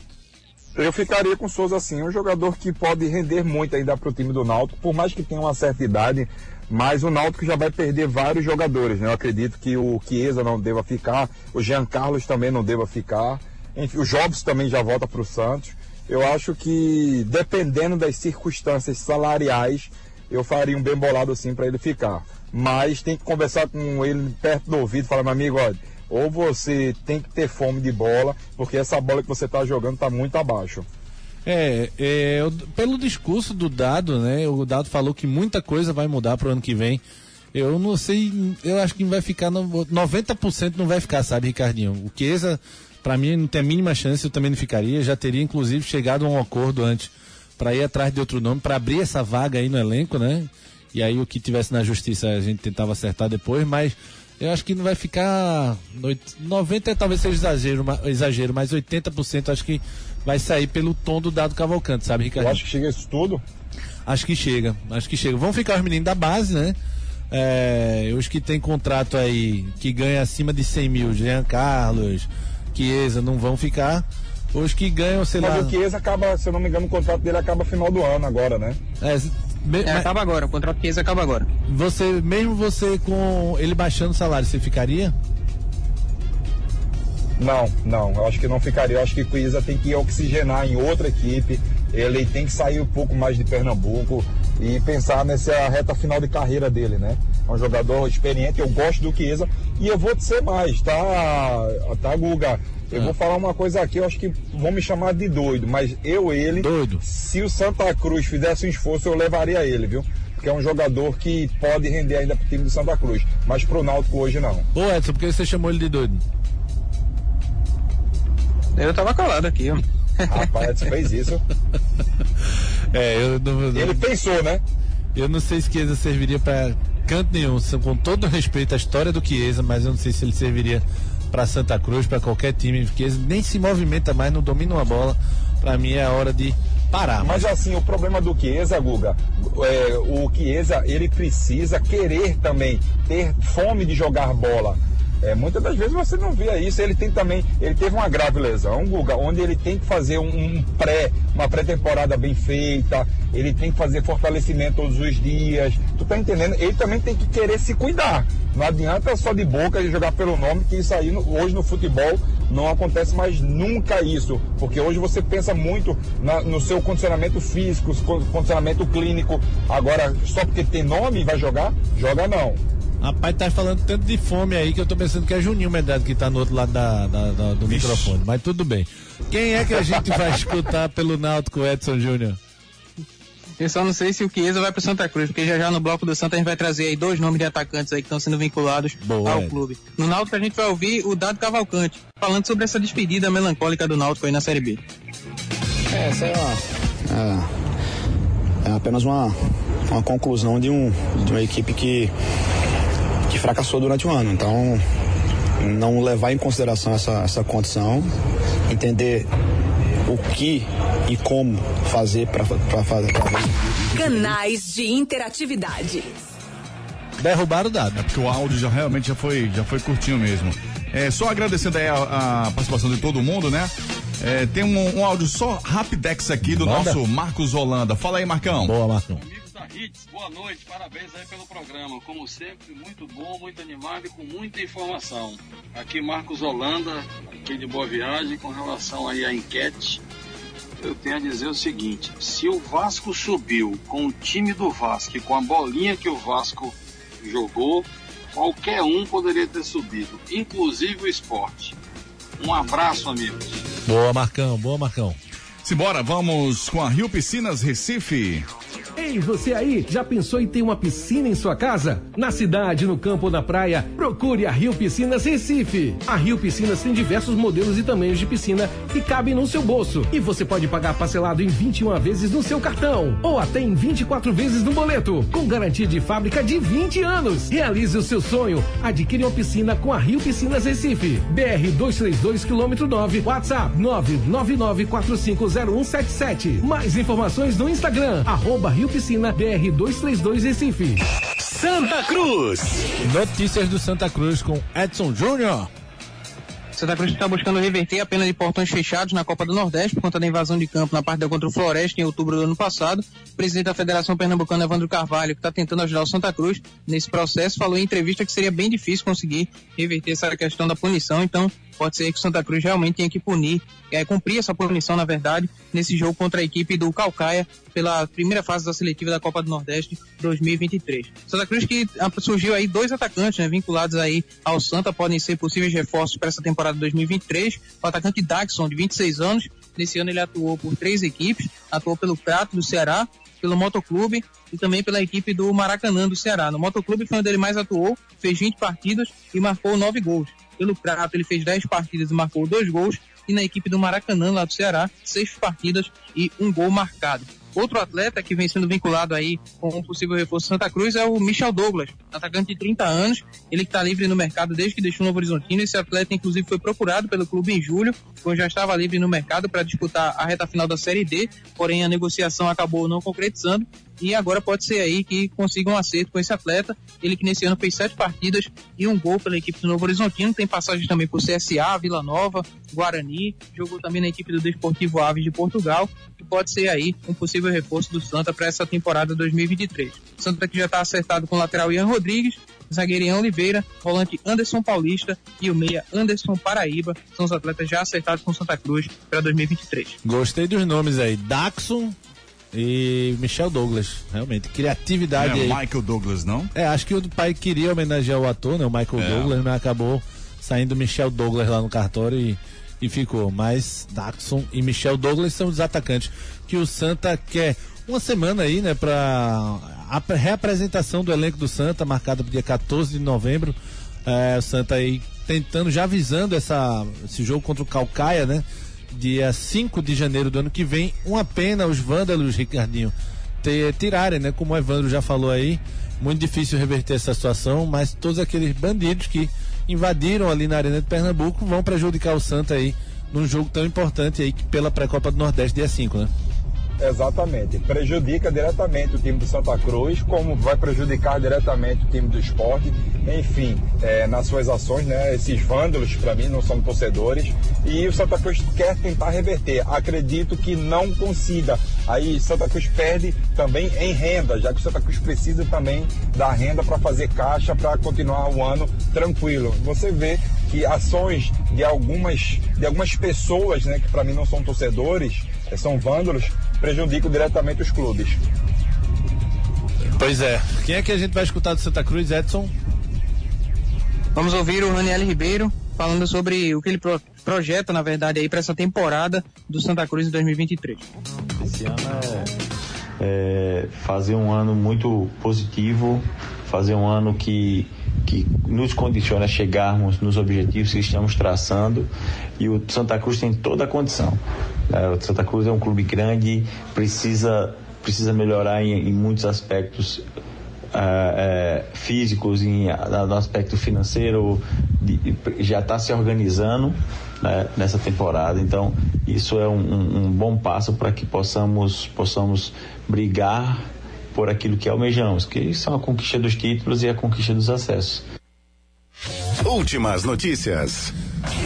Eu ficaria com o Souza assim, um jogador que pode render muito ainda para o time do Náutico, por mais que tenha uma certa idade, mas o Náutico já vai perder vários jogadores, né? Eu acredito que o Chiesa não deva ficar, o Jean Carlos também não deva ficar, enfim, o Jobs também já volta para o Santos. Eu acho que, dependendo das circunstâncias salariais, eu faria um bem bolado assim para ele ficar. Mas tem que conversar com ele perto do ouvido, falar, meu amigo, olha, ou você tem que ter fome de bola, porque essa bola que você está jogando está muito abaixo. É, é, pelo discurso do Dado, né? O Dado falou que muita coisa vai mudar pro ano que vem. Eu não sei, eu acho que vai ficar, no, 90% não vai ficar, sabe, Ricardinho? O Chiesa, para mim, não tem a mínima chance, eu também não ficaria. Já teria, inclusive, chegado a um acordo antes para ir atrás de outro nome, para abrir essa vaga aí no elenco, né? E aí o que tivesse na justiça a gente tentava acertar depois, mas eu acho que não vai ficar. 90 talvez seja exagero, exagero mas 80% acho que vai sair pelo tom do dado Cavalcante, sabe, Ricardo? Eu acho que chega isso tudo. Acho que chega, acho que chega. Vão ficar os meninos da base, né? É, os que tem contrato aí que ganha acima de 100 mil, Jean Carlos, Chiesa, não vão ficar. Os que ganham, sei mas lá. Mas o Chiesa acaba, se eu não me engano, o contrato dele acaba final do ano agora, né? É, me, é, acaba agora, o contrato do Chiesa acaba agora. Você, mesmo você com ele baixando o salário, você ficaria? Não, não, eu acho que não ficaria. Eu acho que o Chiesa tem que oxigenar em outra equipe. Ele tem que sair um pouco mais de Pernambuco e pensar nessa reta final de carreira dele, né? É um jogador experiente, eu gosto do Chiesa e eu vou dizer mais, tá, tá Guga? Eu é. vou falar uma coisa aqui, eu acho que vão me chamar de doido, mas eu, ele, doido. se o Santa Cruz fizesse um esforço, eu levaria ele, viu? Porque é um jogador que pode render ainda pro time do Santa Cruz, mas pro Náutico hoje não. Ô Edson, por que você chamou ele de doido? Eu tava calado aqui, ó. Rapaz, Edson fez isso. É, eu não, Ele pensou, né? Eu não sei se Chiesa serviria para canto nenhum, com todo respeito à história do Chiesa, mas eu não sei se ele serviria para Santa Cruz, para qualquer time, porque nem se movimenta mais, não domina uma bola. Para mim é a hora de parar. Mas, assim, o problema do Chiesa, Guga, é, o Chiesa, ele precisa querer também ter fome de jogar bola. É, muitas das vezes você não vê isso. Ele tem também, ele teve uma grave lesão, Guga, onde ele tem que fazer um, um pré, uma pré-temporada bem feita, ele tem que fazer fortalecimento todos os dias. Tu tá entendendo? Ele também tem que querer se cuidar. Não adianta só de boca de jogar pelo nome, que isso aí hoje no futebol não acontece mais nunca isso. Porque hoje você pensa muito na, no seu condicionamento físico, condicionamento clínico. Agora, só porque tem nome vai jogar? Joga não. Rapaz, tá falando tanto de fome aí que eu tô pensando que é Juninho Medrado que tá no outro lado da, da, da do Vixe. microfone. Mas tudo bem. Quem é que a gente vai escutar pelo Náutico, Edson Júnior? Eu só não sei se o Chiesa vai para Santa Cruz, porque já já no bloco do Santa a gente vai trazer aí dois nomes de atacantes aí que estão sendo vinculados Boa, ao clube. No Náutico a gente vai ouvir o Dado Cavalcante, falando sobre essa despedida melancólica do Náutico aí na Série B. É, essa é, uma, é, é apenas uma, uma conclusão de, um, de uma equipe que fracassou durante o ano. Então, não levar em consideração essa, essa condição, entender o que e como fazer para fazer. Canais de interatividade. Derrubaram o dado. É porque o áudio já realmente já foi, já foi curtinho mesmo. É, só agradecendo aí a, a participação de todo mundo, né? É, tem um, um, áudio só rapidex aqui do Manda. nosso Marcos Holanda. Fala aí, Marcão. Boa, Marcão Hits, boa noite, parabéns aí pelo programa. Como sempre, muito bom, muito animado e com muita informação. Aqui Marcos Holanda, aqui de Boa Viagem, com relação aí à enquete. Eu tenho a dizer o seguinte: se o Vasco subiu com o time do Vasco e com a bolinha que o Vasco jogou, qualquer um poderia ter subido, inclusive o esporte. Um abraço, amigos. Boa, Marcão, boa, Marcão. Simbora, vamos com a Rio Piscinas Recife. Ei, você aí, já pensou em ter uma piscina em sua casa? Na cidade, no campo ou na praia, procure a Rio Piscinas Recife. A Rio Piscinas tem diversos modelos e tamanhos de piscina que cabem no seu bolso. E você pode pagar parcelado em 21 vezes no seu cartão ou até em 24 vezes no boleto, com garantia de fábrica de 20 anos. Realize o seu sonho. Adquire uma piscina com a Rio Piscinas Recife. BR 232 km 9, WhatsApp 999450177. Mais informações no Instagram, arroba Rio Piscina BR 232 Recife. Santa Cruz. Notícias do Santa Cruz com Edson Júnior. Santa Cruz está buscando reverter a pena de portões fechados na Copa do Nordeste por conta da invasão de campo na partida contra o Floresta em outubro do ano passado. O presidente da Federação Pernambucana, Evandro Carvalho, que está tentando ajudar o Santa Cruz nesse processo, falou em entrevista que seria bem difícil conseguir reverter essa questão da punição. Então, pode ser que o Santa Cruz realmente tenha que punir, é, cumprir essa punição, na verdade, nesse jogo contra a equipe do Calcaia pela primeira fase da seletiva da Copa do Nordeste 2023. Santa Cruz que ah, surgiu aí dois atacantes, né, vinculados aí ao Santa, podem ser possíveis reforços para essa temporada 2023. O atacante Daxon, de 26 anos, nesse ano ele atuou por três equipes, atuou pelo Prato do Ceará, pelo Motoclube e também pela equipe do Maracanã do Ceará. No Motoclube foi onde ele mais atuou, fez 20 partidas e marcou 9 gols. Pelo Prato ele fez 10 partidas e marcou 2 gols. E na equipe do Maracanã, lá do Ceará, 6 partidas e um gol marcado. Outro atleta que vem sendo vinculado aí com um possível reforço Santa Cruz é o Michel Douglas, atacante de 30 anos, ele está livre no mercado desde que deixou o Novo Horizontino. Esse atleta, inclusive, foi procurado pelo clube em julho, quando já estava livre no mercado para disputar a reta final da Série D, porém a negociação acabou não concretizando e agora pode ser aí que consiga um acerto com esse atleta. Ele que nesse ano fez sete partidas e um gol pela equipe do Novo Horizontino, tem passagem também por CSA, Vila Nova, Guarani, jogou também na equipe do Desportivo Aves de Portugal e pode ser aí um possível reforço do Santa para essa temporada 2023. O Santa que já está acertado com o lateral Ian Rodrigues, zagueiro Oliveira, volante Anderson Paulista e o meia Anderson Paraíba. São os atletas já acertados com Santa Cruz para 2023. Gostei dos nomes aí. Daxon e Michel Douglas. Realmente, criatividade É, aí. Michael Douglas, não? É, acho que o pai queria homenagear o ator, né? O Michael É. Douglas, mas acabou saindo Michel Douglas lá no cartório e, e ficou. Mas Daxon e Michel Douglas são os atacantes que o Santa quer. Uma semana aí, né, pra a pre- reapresentação do elenco do Santa, marcada pro dia 14 de novembro. É, o Santa aí tentando, já avisando essa, esse jogo contra o Calcaia, né? Dia 5 de janeiro do ano que vem. Uma pena os vândalos, Ricardinho, ter, tirarem, né? Como o Evandro já falou aí, muito difícil reverter essa situação, mas todos aqueles bandidos que invadiram ali na Arena de Pernambuco vão prejudicar o Santa aí num jogo tão importante aí que pela pré-copa do Nordeste dia 5, né? Exatamente. Prejudica diretamente o time do Santa Cruz, como vai prejudicar diretamente o time do esporte. Enfim, é, nas suas ações, né? Esses vândalos, para mim, não são torcedores. E o Santa Cruz quer tentar reverter. Acredito que não consiga. Aí Santa Cruz perde também em renda, já que o Santa Cruz precisa também da renda para fazer caixa para continuar o ano tranquilo. Você vê que ações de algumas, de algumas pessoas, né, que para mim não são torcedores, eh, são vândalos, prejudicam diretamente os clubes. Pois é. Quem é que a gente vai escutar do Santa Cruz, Edson? Vamos ouvir o Raniel Ribeiro falando sobre o que ele pro- projeta, na verdade, aí para essa temporada do Santa Cruz em 2023. Esse ano é, é fazer um ano muito positivo, fazer um ano que, que nos condiciona a chegarmos nos objetivos que estamos traçando e o Santa Cruz tem toda a condição. É, o Santa Cruz é um clube grande, precisa, precisa melhorar em, em muitos aspectos ah, é, físicos, em, no aspecto financeiro, de- já está se organizando né, nessa temporada. Então, isso é um, um- um bom passo para que possamos, possamos brigar por aquilo que almejamos, que são a conquista dos títulos e a conquista dos acessos. Últimas notícias.